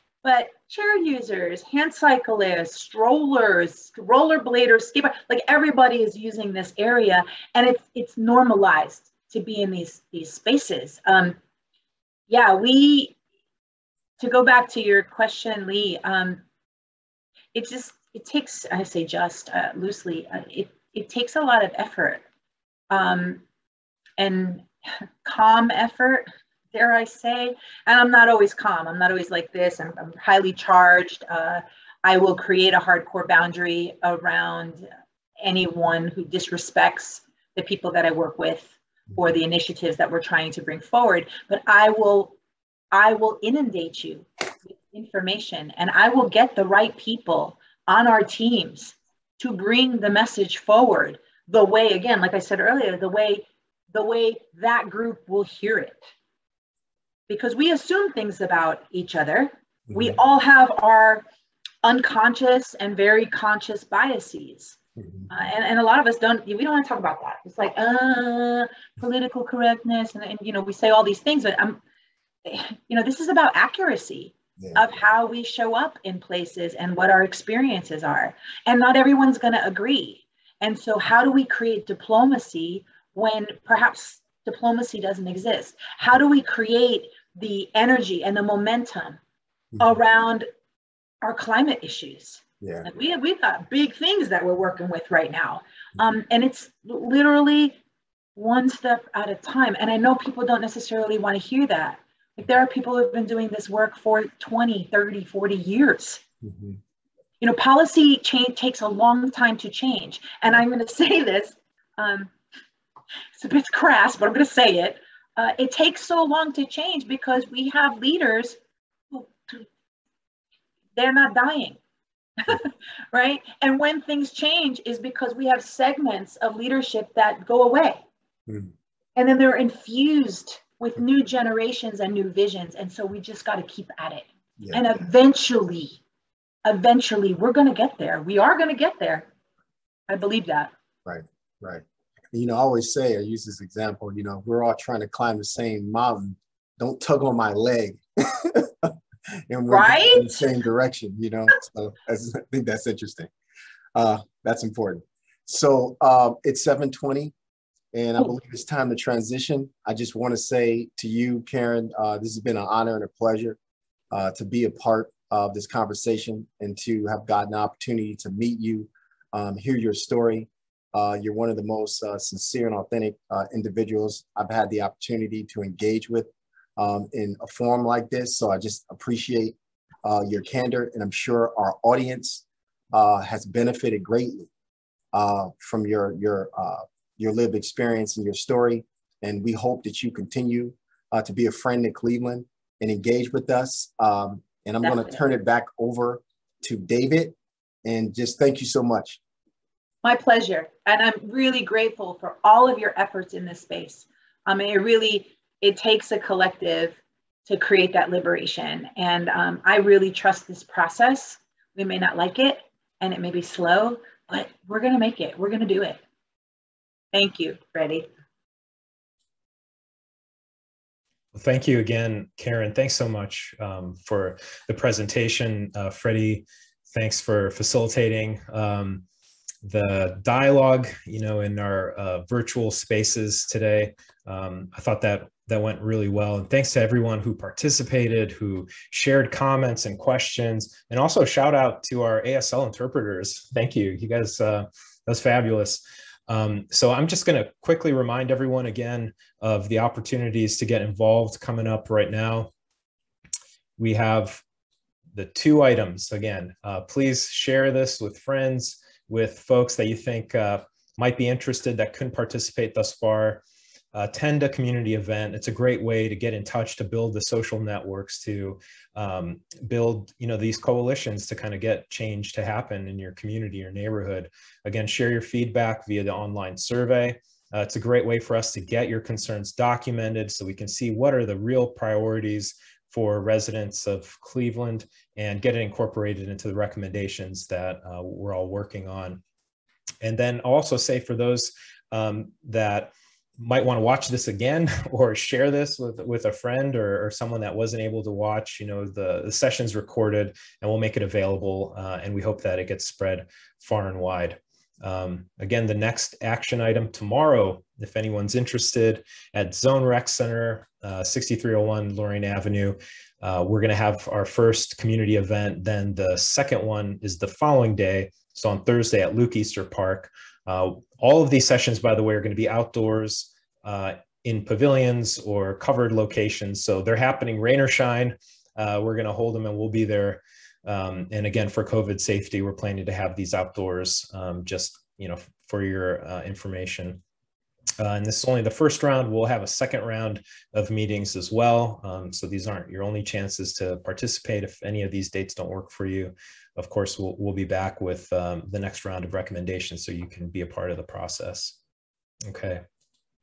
but chair users, hand cyclists, strollers, rollerbladers, skateboard, like everybody is using this area and it's it's normalized to be in these these spaces. Um, yeah, we to go back to your question, Lee, um, it just it takes, I say just uh, loosely, uh, it, it takes a lot of effort um, and calm effort, dare I say. And I'm not always calm. I'm not always like this. I'm, I'm highly charged. Uh, I will create a hardcore boundary around anyone who disrespects the people that I work with or the initiatives that we're trying to bring forward. But I will, I will inundate you with information and I will get the right people on our teams to bring the message forward the way again like i said earlier the way the way that group will hear it because we assume things about each other mm-hmm. we all have our unconscious and very conscious biases Uh, and, and a lot of us don't, we don't want to talk about that. It's like, uh, political correctness. And, and, you know, we say all these things, but I'm, you know, this is about accuracy yeah. of how we show up in places and what our experiences are. And not everyone's going to agree. And so, how do we create diplomacy when perhaps diplomacy doesn't exist? How do we create the energy and the momentum mm-hmm. around our climate issues? Yeah. Like we, we've got big things that we're working with right now. Um, and it's literally one step at a time. And I know people don't necessarily want to hear that. Like there are people who have been doing this work for 20, 30, 40 years. Mm-hmm. You know, policy change takes a long time to change. And I'm going to say this, um, it's a bit crass, but I'm going to say it. Uh, it takes so long to change because we have leaders who, they're not dying right? And when things change is because we have segments of leadership that go away. Mm. And then they're infused with new generations and new visions. And so we just got to keep at it. Yeah. And eventually, eventually, we're going to get there. We are going to get there. I believe that. Right, right. You know, I always say, I use this example, you know, we're all trying to climb the same mountain. Don't tug on my leg. and we're right? in the same direction, you know. So I think that's interesting. Uh, that's important. So uh, it's 720 and I believe it's time to transition. I just want to say to you, Karen, uh, this has been an honor and a pleasure uh, to be a part of this conversation and to have gotten the opportunity to meet you, um, hear your story. Uh, you're one of the most uh, sincere and authentic uh, individuals I've had the opportunity to engage with um, in a forum like this. So I just appreciate uh, your candor, and I'm sure our audience uh, has benefited greatly uh, from your your uh, your lived experience and your story. And we hope that you continue uh, to be a friend in Cleveland and engage with us. Um, and I'm going to turn it back over to David. And just thank you so much. My pleasure. And I'm really grateful for all of your efforts in this space. I mean, it really it takes a collective to create that liberation. And um, I really trust this process. We may not like it and it may be slow, but we're going to make it. We're going to do it. Thank you, Freddie. Well, thank you again, Karen. Thanks so much um, for the presentation. Uh, Freddie, thanks for facilitating. Um, the dialogue, you know, in our uh, virtual spaces today. Um, I thought that that went really well. And thanks to everyone who participated, who shared comments and questions, and also shout out to our ASL interpreters. Thank you. You guys, uh, that was fabulous. Um, so I'm just going to quickly remind everyone again of the opportunities to get involved coming up right now. We have the two items again. Uh, please share this with friends with folks that you think uh, might be interested that couldn't participate thus far. Attend a community event. It's a great way to get in touch, to build the social networks, to um, build, you know, these coalitions to kind of get change to happen in your community or neighborhood. Again, share your feedback via the online survey. Uh, it's a great way for us to get your concerns documented so we can see what are the real priorities for residents of Cleveland and get it incorporated into the recommendations that uh, we're all working on. And then also say for those um, that might want to watch this again or share this with, with a friend or, or someone that wasn't able to watch, you know, the, the session's recorded and we'll make it available. Uh, and we hope that it gets spread far and wide. Um, again, the next action item tomorrow, if anyone's interested, at Zone Rec Center, uh, 6301 Lorain Avenue. Uh, we're going to have our first community event. Then the second one is the following day. So on Thursday at Luke Easter Park. Uh, all of these sessions, by the way, are going to be outdoors uh, in pavilions or covered locations. So they're happening rain or shine. Uh, we're going to hold them and we'll be there. Um, and again, for COVID safety, we're planning to have these outdoors um, just, you know, for your uh, information. Uh, and this is only the first round. We'll have a second round of meetings as well. Um, so these aren't your only chances to participate. If any of these dates don't work for you, of course, we'll, we'll be back with um, the next round of recommendations so you can be a part of the process. Okay.